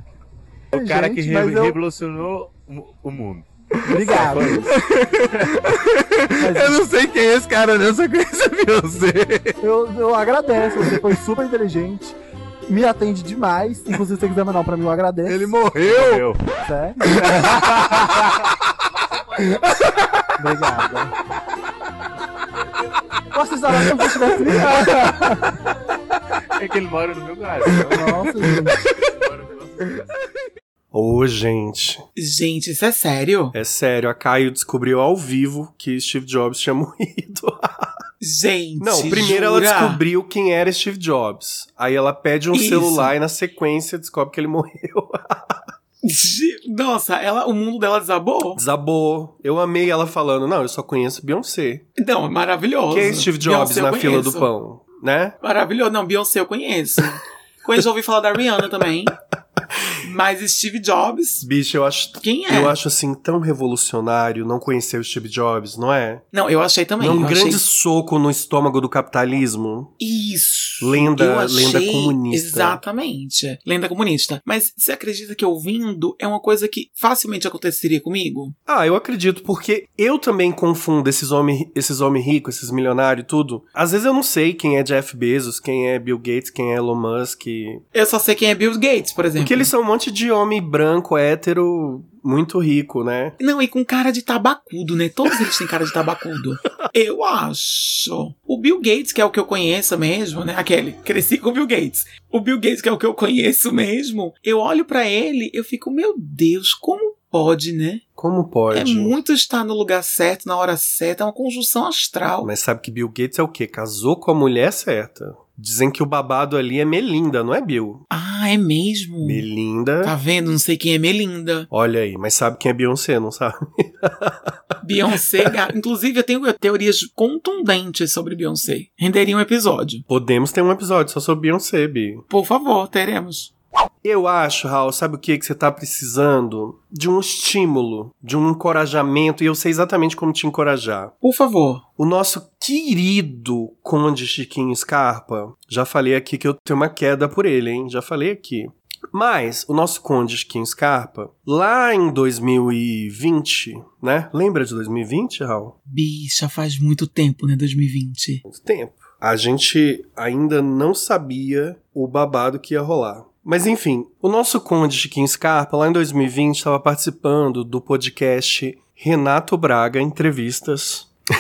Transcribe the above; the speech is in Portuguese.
O cara que Gente, re- mas eu- revolucionou o- o mundo. Obrigado. Eu não sei quem é esse cara, né? eu só conheço a Beyoncé. Eu, eu agradeço, você foi super inteligente. Me atende demais. Inclusive, se você quiser mandar um pra mim, eu agradeço. Né? Ele morreu. Eu. Sério? Obrigada. Nossa, isso era como se eu tivesse ligado. É que ele mora no meu gás. Nossa, gente. Ô, gente. Gente, isso é sério? É sério, a Caio descobriu ao vivo que Steve Jobs tinha morrido. Gente, Não, primeiro jura? ela descobriu quem era Steve Jobs. Aí ela pede um Isso. celular e na sequência descobre que ele morreu. Ge- Nossa, ela, o mundo dela desabou? Desabou. Eu amei ela falando, não, eu só conheço Beyoncé. Não, é maravilhoso. Quem é Steve Jobs Beyoncé eu na fila do conheço. pão? Né? Maravilhoso. Não, Beyoncé eu conheço. conheço, já ouvi falar da Rihanna também. Mas Steve Jobs, Bicho, eu acho... quem é? Eu acho, assim, tão revolucionário não conhecer o Steve Jobs, não é? Não, eu achei também. É um eu grande achei- soco no estômago do capitalismo. Isso. Lenda- Eu achei- lenda comunista. Exatamente. Lenda comunista. Mas você acredita que ouvindo é uma coisa que facilmente aconteceria comigo? Ah, eu acredito, porque eu também confundo esses homens esses homem ricos, esses milionários e tudo. Às vezes eu não sei quem é Jeff Bezos, quem é Bill Gates, quem é Elon Musk. Eu só sei quem é Bill Gates, por exemplo. Porque eles são um monte de homem branco, hétero, muito rico, né? Não, e com cara de tabacudo, né? Todos eles têm cara de tabacudo. Eu acho. O Bill Gates, que é o que eu conheço mesmo, né? Aquele, cresci com o Bill Gates. O Bill Gates, que é o que eu conheço mesmo, eu olho pra ele, eu fico, meu Deus, como pode, né? Como É pode? muito estar no lugar certo, na hora certa, é uma conjunção astral. Mas sabe que Bill Gates é o quê? Casou com a mulher certa. Dizem que o babado ali é Melinda, não é Bill? Ah, é mesmo? Melinda. Tá vendo? Não sei quem é Melinda. Olha aí, mas sabe quem é Beyoncé, não sabe? Beyoncé, gar- inclusive eu tenho teorias contundentes sobre Beyoncé. Renderia um episódio. Podemos ter um episódio só sobre Beyoncé, Bi. Por favor, teremos. Eu acho, Raul, sabe o que que você tá precisando? De um estímulo, de um encorajamento, e eu sei exatamente como te encorajar. Por favor. O nosso querido Conde Chiquinho Scarpa, já falei aqui que eu tenho uma queda por ele, hein? Já falei aqui. Mas o nosso Conde Chiquinho Scarpa, lá em 2020, né? Lembra de 2020, Raul? Bicha, faz muito tempo, né? 2020. Muito tempo. A gente ainda não sabia o babado que ia rolar. Mas enfim, o nosso conde Chiquinho Scarpa, lá em 2020, estava participando do podcast Renato Braga Entrevistas.